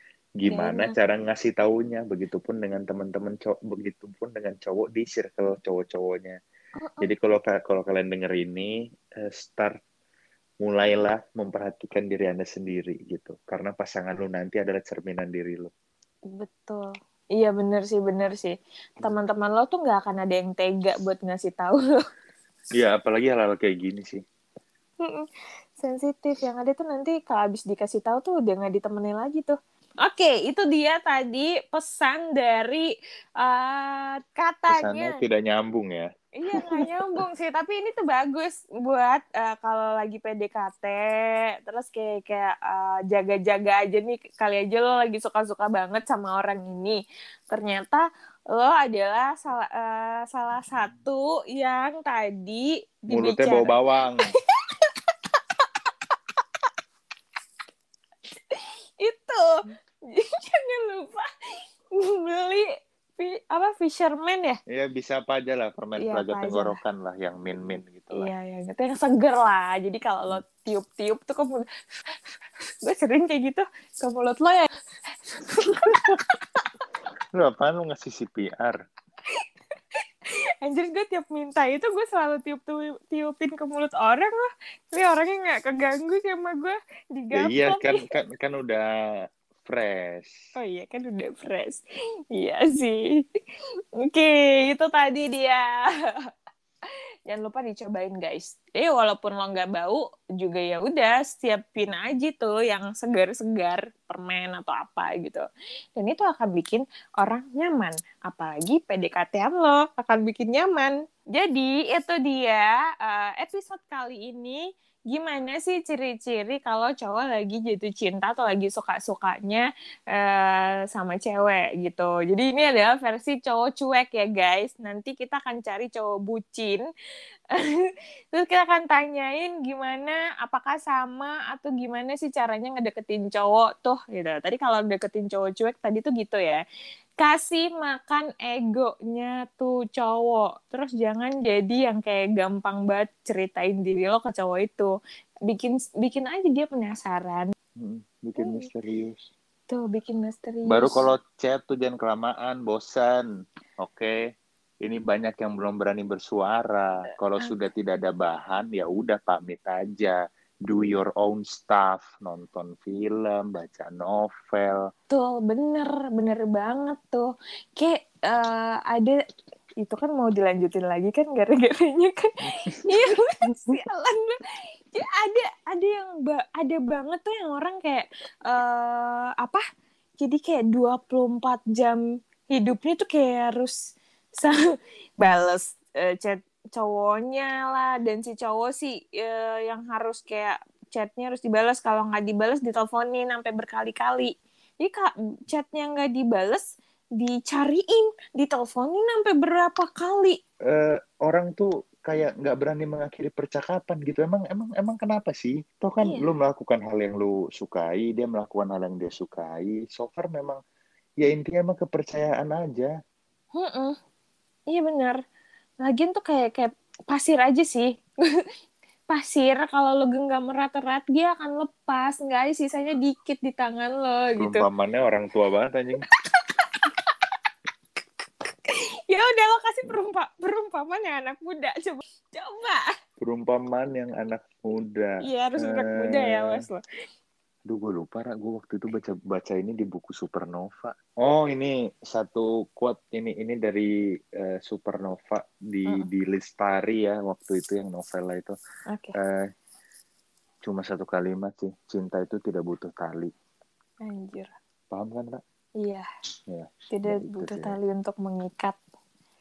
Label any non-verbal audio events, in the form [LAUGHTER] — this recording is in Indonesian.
gimana yeah. cara ngasih taunya begitupun dengan teman-teman cowok begitupun dengan cowok di circle cowok-cowoknya jadi kalau kalau kalian denger ini start mulailah memperhatikan diri anda sendiri gitu. Karena pasangan lu nanti adalah cerminan diri lu. Betul. Iya bener sih bener sih. Teman-teman lo tuh nggak akan ada yang tega buat ngasih tahu lo. Iya apalagi hal-hal kayak gini sih. Sensitif. Yang ada tuh nanti kalau habis dikasih tahu tuh udah nggak ditemenin lagi tuh. Oke, itu dia tadi pesan dari uh, katanya. Pesannya tidak nyambung ya. Iya nggak nyambung sih, tapi ini tuh bagus buat uh, kalau lagi PDKT, terus kayak kayak uh, jaga-jaga aja nih. Kali aja lo lagi suka-suka banget sama orang ini, ternyata lo adalah salah uh, salah satu yang tadi mulutnya bau bawang. [LAUGHS] itu. [LAUGHS] Jangan lupa beli apa fisherman ya? Iya bisa apa aja lah permen iya, pelaga tenggorokan lah yang min min gitu lah. Iya iya itu yang seger lah. Jadi kalau lo tiup tiup tuh kamu [LAUGHS] gue sering kayak gitu ke mulut lo ya. Lu apa lu ngasih CPR Anjir gue tiap minta itu gue selalu tiup tiupin ke mulut orang lah. Ini orangnya nggak keganggu sama gue. Digapok. Ya, iya kan, kan kan udah fresh. Oh iya kan udah fresh. iya sih. Oke, itu tadi dia. Jangan lupa dicobain guys. Jadi walaupun lo nggak bau juga ya udah siapin aja tuh yang segar-segar permen atau apa gitu. Dan itu akan bikin orang nyaman. Apalagi PDKT lo akan bikin nyaman. Jadi itu dia uh, episode kali ini gimana sih ciri-ciri kalau cowok lagi jatuh cinta atau lagi suka-sukanya uh, sama cewek gitu. Jadi ini adalah versi cowok cuek ya guys. Nanti kita akan cari cowok bucin. [LAUGHS] Terus kita akan tanyain gimana apakah sama atau gimana sih caranya ngedeketin cowok tuh gitu. Tadi kalau deketin cowok cuek tadi tuh gitu ya kasih makan egonya tuh cowok. Terus jangan jadi yang kayak gampang banget ceritain diri lo ke cowok itu. Bikin bikin aja dia penasaran. Hmm, bikin hmm. misterius. Tuh, bikin misterius. Baru kalau chat tuh jangan kelamaan, bosan. Oke. Okay? Ini banyak yang belum berani bersuara. Kalau uh. sudah tidak ada bahan, ya udah pamit aja do your own stuff, nonton film, baca novel. Tuh, bener, bener banget tuh. Kayak uh, ada itu kan mau dilanjutin lagi kan gara-garanya kan [LAUGHS] iya sialan ya, ada ada yang ba ada banget tuh yang orang kayak uh, apa jadi kayak 24 jam hidupnya tuh kayak harus [LAUGHS] balas uh, chat cowoknya lah dan si cowok sih uh, yang harus kayak chatnya harus dibalas kalau nggak dibalas diteleponin sampai berkali-kali. Jadi kak chatnya nggak dibalas dicariin diteleponin sampai berapa kali. Uh, orang tuh kayak nggak berani mengakhiri percakapan gitu. Emang emang emang kenapa sih? Toh kan iya. lu melakukan hal yang lu sukai dia melakukan hal yang dia sukai. So far memang ya intinya emang kepercayaan aja. Hmm iya benar lagian tuh kayak kayak pasir aja sih. [LAUGHS] Pasir kalau lo genggam erat-erat dia akan lepas. Nggak ada sisanya dikit di tangan lo gitu. Perumpamannya orang tua banget anjing. [LAUGHS] Ya udah lo kasih perumpa perumpamaan yang anak muda coba. Coba. Perumpamaan yang anak muda. Iya harus anak muda ya eh, mas lo Duh, gue lupa, Ra. Gue waktu itu baca baca ini di buku Supernova. Oh, ini satu quote ini ini dari uh, Supernova di uh. di Listari ya waktu itu yang novela itu. Okay. Uh, eh, cuma satu kalimat sih, cinta itu tidak butuh tali. Anjir. Paham kan, Ra? Iya. Ya, tidak ya, butuh itu, tali untuk mengikat.